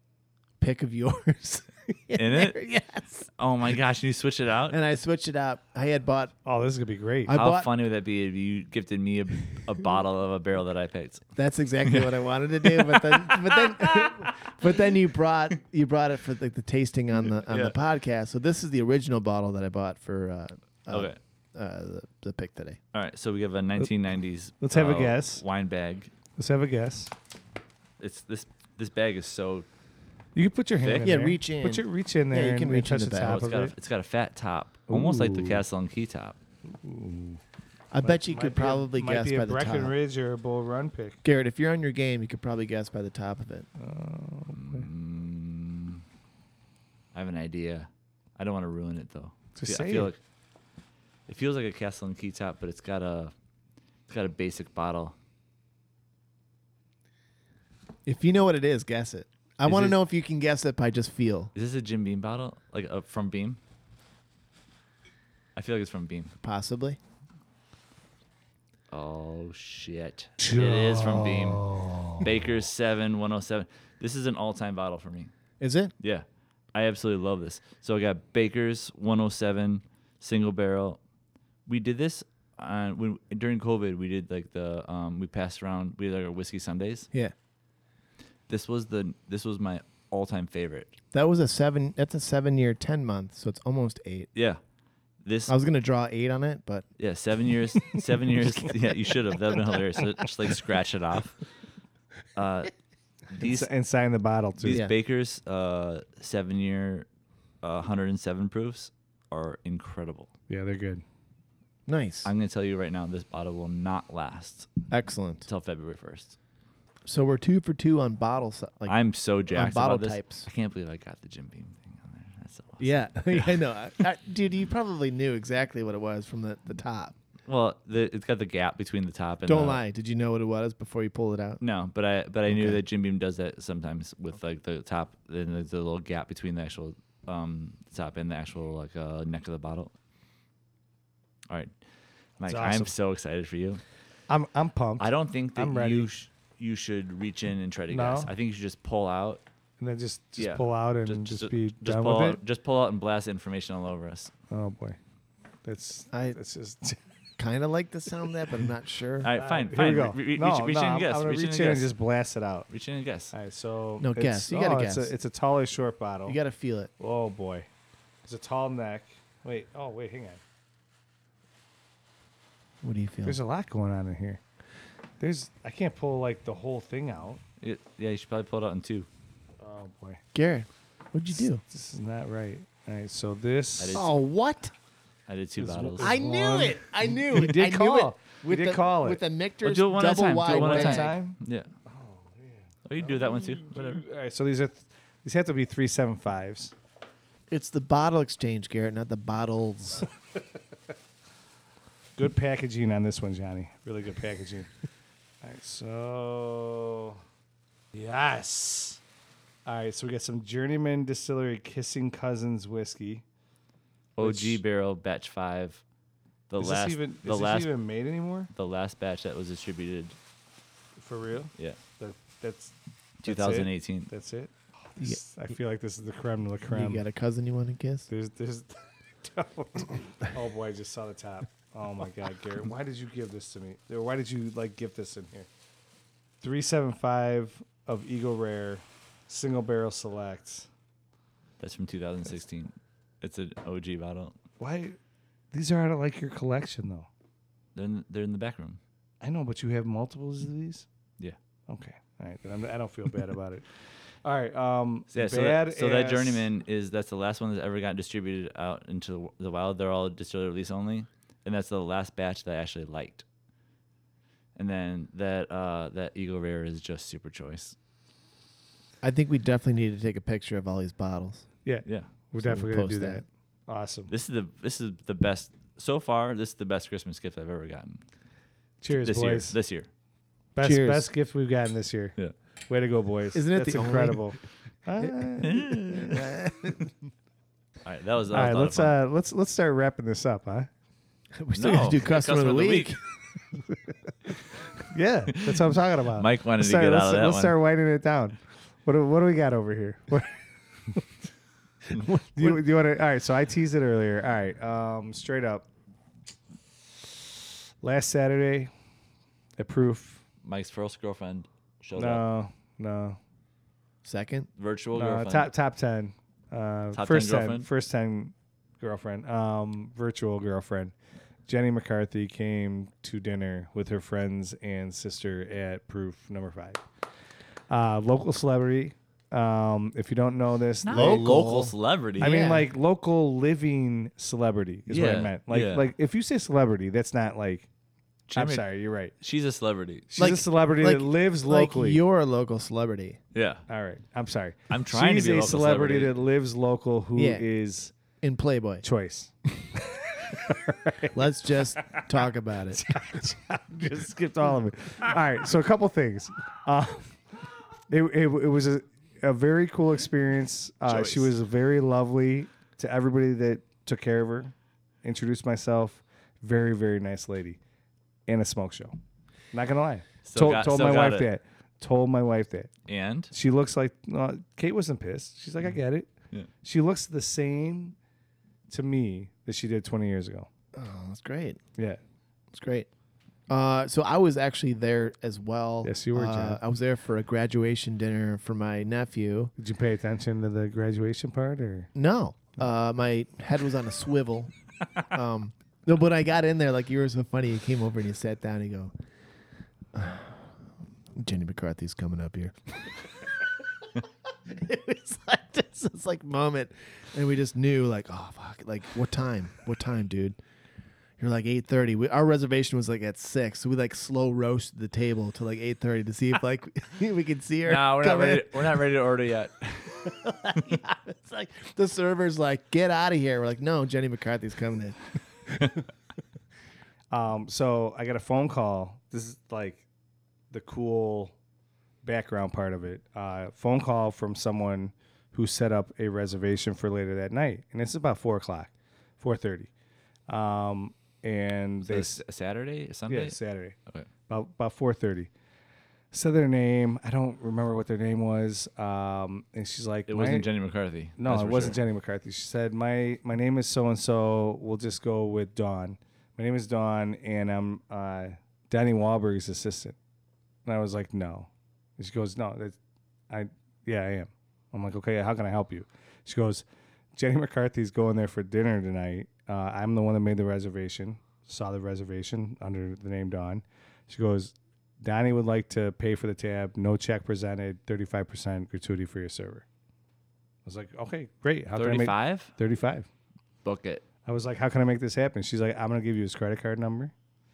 pick of yours. In it? yes. Oh my gosh! Can you switch it out? And I switched it up. I had bought. Oh, this is gonna be great. I How bought funny would that be if you gifted me a, a bottle of a barrel that I picked? That's exactly what I wanted to do, but then, but then, but then you brought you brought it for like the tasting on the on Yeah. the podcast. So this is the original bottle that I bought for uh, Oh. uh, Okay. uh, the, the pick today. All right. So we have a 1990s. Let's have a guess. Wine bag. Let's have a guess. It's this. This bag is so. oh, You can put your hand. Thick? In Yeah, there. reach in. Put your reach in Yeah, there. you and- can and reach in touch the the back. Oh, top it's of got a, it. it's got a fat top, almost like the Ooh. Castle and Key top. I bet you could probably might guess be a by the top. Breckenridge or a Bull Run pick. Garrett, if you're on your game, you could probably guess by the top of Uh, it. Mm, I have an idea. I don't want to ruin it though. Just Yeah, say I feel it. like it feels like a Castle and Key top, but it's got a it's got a basic bottle. If you know what it is, guess it. I Is want to it- know if you can guess it by just feel. Is this a Jim Beam bottle? Like uh, from Beam? I feel like it's from Beam. Possibly. Oh shit! It is from Beam. Baker's Seven One Hundred Seven. This is an all-time bottle for me. Is it? Yeah, I absolutely love this. So I got Baker's 107 single barrel. We did this on when during COVID. We did like the um, we passed around. We did like our whiskey Sundays. Yeah. This was the this was my all-time favorite. That was a seven. That's a seven year, ten month. So it's almost eight. Yeah, this I was gonna draw eight on it, but Yeah, seven years. seven years. Yeah, you should have. That'd been hilarious. So just like scratch it off. Uh, these S- and sign the bottle too. these Yeah. bakers, uh, seven year, uh, 107 proofs are incredible. Yeah, they're good. nice. I'm gonna tell you right now, this bottle will not last Excellent. until February 1st. So we're two for two on bottle si- like I'm so jacked bottle about this. types. I can't believe I got the Jim Beam thing on there. That's so awesome. Yeah, I know, I, I, dude. You probably knew exactly what it was from the, the top. Well, the, it's got the gap between the top and Don't the- lie. Did you know what it was before you pulled it out? No, but I but I knew Okay. that Jim Beam does that sometimes with like the top and there's a little gap between the actual um top and the actual like uh, neck of the bottle. All right, Mike, That's awesome. I'm so excited for you. I'm I'm pumped. I don't think that I'm ready. you sh- you should reach in and try to No? guess. I think you should just pull out, and then just just Yeah. pull out and just just, be done pull with out, it. just pull out and blast information all over us. Oh boy. That's I- that's just. Kind of like the sound of that, but I'm not sure. All right, fine, Uh, Here fine. we go. Re- re- no, reach, reach no, in I'm, and guess. I'm gonna reach in and reach in guess. and just blast it out. reach in and guess. All right, so No, it's- guess. You gotta oh, It's guess. a, it's a tall or short bottle. you got to feel it. oh boy, it's a tall neck. Wait, oh wait, hang on. What do you feel? There's a lot going on in here. There's I can't pull like the whole thing out. It- yeah, you should probably pull it out in two. Oh boy, Garrett, what'd you do? this is not right. All right, so this I did- Oh, what? I did two There's bottles. one- I knew One. it. I knew You it. did I knew call. it. You With did the, call it. With the Well, Michter's do it one at a double time. Do wide it one at a time. bag. time? Yeah. Oh, you can do that one too. Whatever. All right, so these are th- these have to be three seven fives. It's the bottle exchange, Garrett, not the bottles. Good packaging on this one, Johnny. Really good packaging. All right, so yes. All right, so we got some Journeyman Distillery Kissing Cousins whiskey. OG barrel batch five. The Oh, Is last, this even the is last, this even made anymore? the last batch that was distributed. For real? Yeah, That, that's that's it? 2018. That's it. Oh, this- I feel like this is the creme de la creme. you got a cousin you want to kiss? There's, there's. oh boy, I just saw the top. Oh my God, Garrett, why did you give this to me? Or Why did you like give this in here? Three seven five of Eagle Rare, single barrel select. That's from 2016. It's an OG bottle. Why? These are out of like your collection though. They're in, they're in the back room. I know, but you have multiples of these. Yeah. Okay. All right. Then I'm, I don't feel bad about it. All right. Um. So, yeah, so, that, so that badass- journeyman is that's the last one that's ever got distributed out into the w- the wild. They're all distiller release only, and that's the last batch that I actually liked. And then that uh, that Eagle Rare is just super choice. I think we definitely need to take a picture of all these bottles. Yeah. We're Yeah, So we'll definitely gonna post do that. that. Awesome. this is the this is the best so far. This is the best Christmas gift I've ever gotten Cheers, this year. boys. This year, Best Cheers. best gift we've gotten this year. yeah. Way to go, boys! Isn't it That's the only- incredible? All right, that was that All right, was let's a lot uh, let's let's start wrapping this up, huh? We of fun. still got to do customer, of the week. Yeah, that's what I'm talking about. Mike uh, wanted let's to start, get let's, out of that Let's one. start winding it down. What do, what do we got over here? What, do you, do you want to? All right, so I teased it earlier. All right, um, straight up. Last Saturday, at Proof. Mike's first girlfriend showed up. No, no, Second, Virtual no. girlfriend. Top top ten. Uh, Top 10 first time, girlfriend? first time girlfriend. Um, virtual girlfriend. Jenny McCarthy came to dinner with her friends and sister at Proof Number Five. Uh, local celebrity. Um, if you don't know this, A like- local, Local. celebrity. I mean Yeah. like local living celebrity is what I Yeah, meant. Like yeah. like if you say celebrity, that's not like. I'm Jimmy- sorry, you're right. She's a celebrity. She's a celebrity that lives locally. Like you're a local celebrity, Yeah. All right, I'm sorry. I'm trying to She's be a a local celebrity, celebrity. that lives local who is Yeah. in Playboy. choice. Let's just talk about it. just skipped all of it. All right, so a couple things. Uh, it, it, it was a, a very cool experience. Uh, she was very lovely to everybody that took care of her. Introduced myself. Very very nice lady, and a smoke show. Not gonna lie. Still told got- told still my got wife it. that. Told my wife that. And She looks like uh, Kate wasn't pissed. She's like, I get it. Yeah. She looks the same to me that she did 20 years ago. Oh, that's great. Yeah. It's great. Uh, so I was actually there as well. Yes, you were, Uh, Jen. I was there for a graduation dinner for my nephew. Did you pay attention to the graduation part or? No, uh, my head was on a swivel. um, no, but I got in there like you were so funny. You came over and you sat down and you go, "Uh, Jenny McCarthy's coming up here. it was like this, this like moment, and we just knew like, oh fuck, like what time? What time, dude? You're like eight thirty. Our reservation was like at six, so we like slow roasted the table to like eight thirty to see if like we could see her. no, we're not come in. ready. We're not ready to order yet. It's like the server's like, get out of here. We're like, no, Jenny McCarthy's coming in. Um, so I got a phone call. This is like the cool background part of it. Uh, phone call from someone who set up a reservation for later that night, and it's about four o'clock, four thirty. Um, and they This Saturday, Sunday. yeah Saturday Okay. about about four thirty. said their name. I don't remember what their name was. Um, and she's like, It "My- wasn't Jenny McCarthy. No, that's it for wasn't sure. Jenny McCarthy. She said, "My my name is so and so. We'll just go with Dawn. My name is Dawn, and I'm uh, Danny Wahlberg's assistant." And I was like, "No." And she goes, "No, that's, I yeah I am." I'm like, "Okay, how can I help you?" She goes, "Jenny McCarthy's going there for dinner tonight. Uh, I'm the one that made the reservation. Saw the reservation under the name Dawn." She goes, "Donnie would like to pay for the tab. No check presented. Thirty five percent gratuity for your server." I was like, okay, great. How can I make 35? 35? Book it. I was like, how can I make this happen? She's like, I'm going to give you his credit card number.